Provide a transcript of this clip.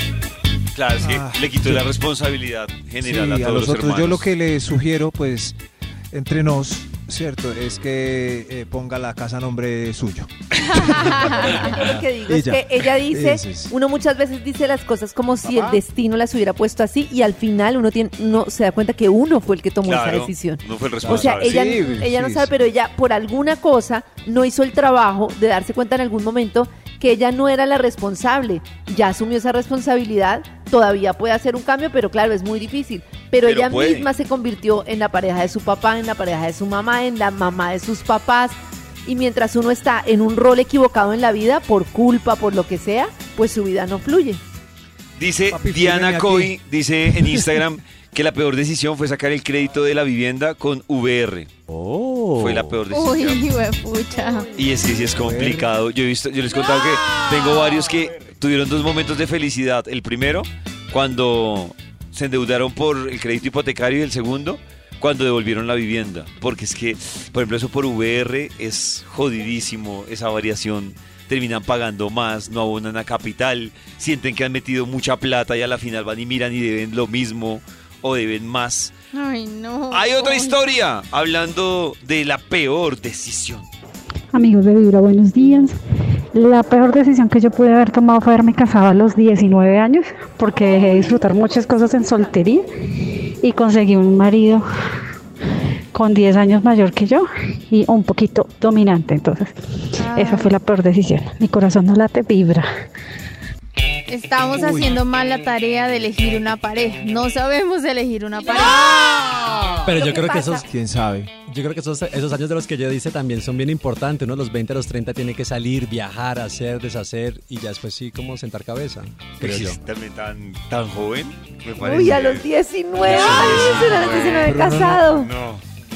Claro, es que Ah, le quitó yo- la responsabilidad general a a todos los los otros hermanos. yo lo que le sugiero, pues, entre nos, cierto, es que eh, ponga la casa a nombre suyo. Yo lo que digo es que ella dice, es. uno muchas veces dice las cosas como si el destino las hubiera puesto así y al final uno tiene, no se da cuenta que uno fue el que tomó esa decisión. No fue el O sea, responsable. ella, Sí, ella no sabe, sí. pero ella por alguna cosa no hizo el trabajo de darse cuenta en algún momento que ella no era la responsable. Ya asumió esa responsabilidad, todavía puede hacer un cambio, pero claro, es muy difícil. Pero, Pero ella puede. misma se convirtió en la pareja de su papá, en la pareja de su mamá, en la mamá de sus papás. Y mientras uno está en un rol equivocado en la vida, por culpa, por lo que sea, pues su vida no fluye. Dice Papi, Diana Coy, dice en Instagram que la peor decisión fue sacar el crédito de la vivienda con VR. Fue la peor decisión. pucha. Y es que sí es complicado. Yo he visto, yo les he contado que tengo varios que tuvieron dos momentos de felicidad. El primero, cuando se endeudaron por el crédito hipotecario y el segundo, cuando devolvieron la vivienda. Porque es que, por ejemplo, eso por VR es jodidísimo, esa variación. Terminan pagando más, no abonan a capital, sienten que han metido mucha plata y a la final van y miran y deben lo mismo o deben más. Ay, no. Hay otra historia hablando de la peor decisión. Amigos de Vibra, buenos días. La peor decisión que yo pude haber tomado fue haberme casado a los 19 años porque dejé de disfrutar muchas cosas en soltería y conseguí un marido con 10 años mayor que yo y un poquito dominante. Entonces, esa fue la peor decisión. Mi corazón no late, vibra. Estamos haciendo mal la tarea de elegir una pareja. No sabemos elegir una pareja. Pero Lo yo creo que pasa- esos, ¿Quién sabe? yo creo que esos, esos años de los que yo dice también son bien importantes. Uno a los 20 a los 30 tiene que salir, viajar, hacer, deshacer y ya después sí como sentar cabeza, creo yo. También tan, tan joven, me parece. Uy, a los 19 Sí, años, a los bueno. 19 Pero no, no, casado. No.